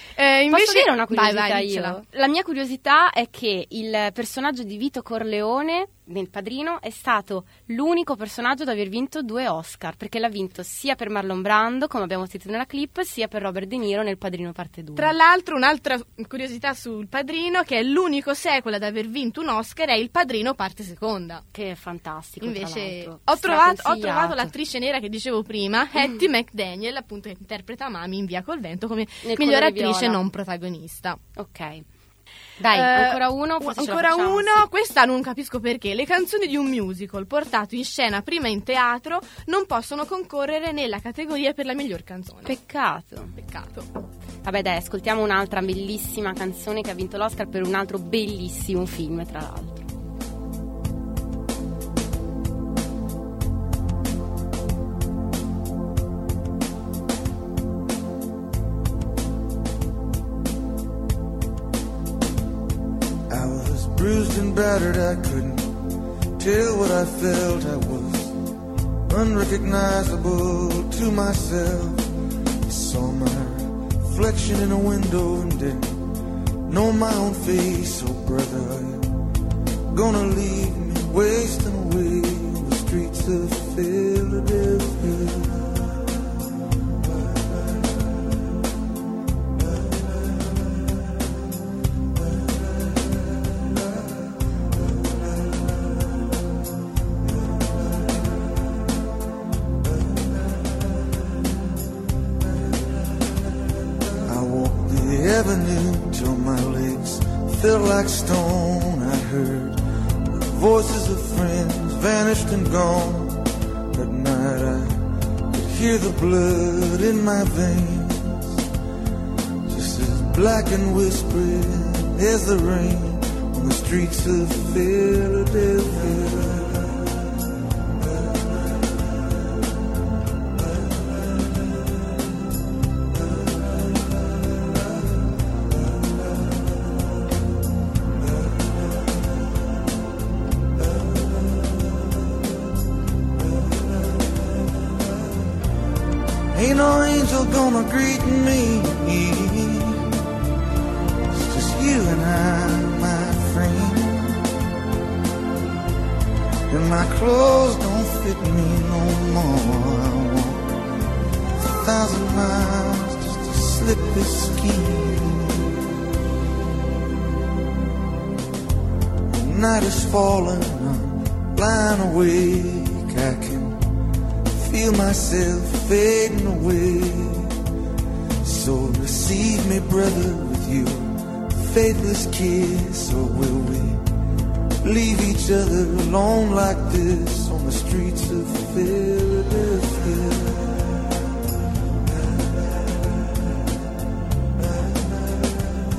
Eh, invece... Posso dire una curiosità vai, vai. La mia curiosità è che il personaggio di Vito Corleone nel Padrino è stato l'unico personaggio ad aver vinto due Oscar, perché l'ha vinto sia per Marlon Brando, come abbiamo sentito nella clip, sia per Robert De Niro nel Padrino parte 2. Tra l'altro, un'altra curiosità sul Padrino, che è l'unico sequel ad aver vinto un Oscar, è Il Padrino parte seconda. Che è fantastico. Invece ho trovato, ho trovato l'attrice nera che dicevo prima, Hattie McDaniel, appunto che interpreta Mami in Via col Vento come Nel miglior attrice non protagonista. Ok. Dai, Eh, ancora uno, ancora uno, sì. questa non capisco perché. Le canzoni di un musical portato in scena prima in teatro non possono concorrere nella categoria per la miglior canzone. Peccato. Peccato. Vabbè, dai, ascoltiamo un'altra bellissima canzone che ha vinto l'Oscar per un altro bellissimo film, tra l'altro. Battered, I couldn't tell what I felt. I was unrecognizable to myself. I saw my reflection in a window and didn't know my own face. Oh, brother, gonna leave me wasting away on the streets of Philadelphia? Like stone. I heard the voices of friends vanished and gone. At night I could hear the blood in my veins, just as black and whispering as the rain on the streets of Philadelphia. Ain't no angel gonna greet me. It's just you and I, my friend. And my clothes don't fit me no more. I walk a thousand miles just to slip this skin. The night is falling, I'm lying awake. I can feel myself fading away. So receive me, brother, with you, faithless kiss, or will we leave each other alone like this on the streets of Philadelphia?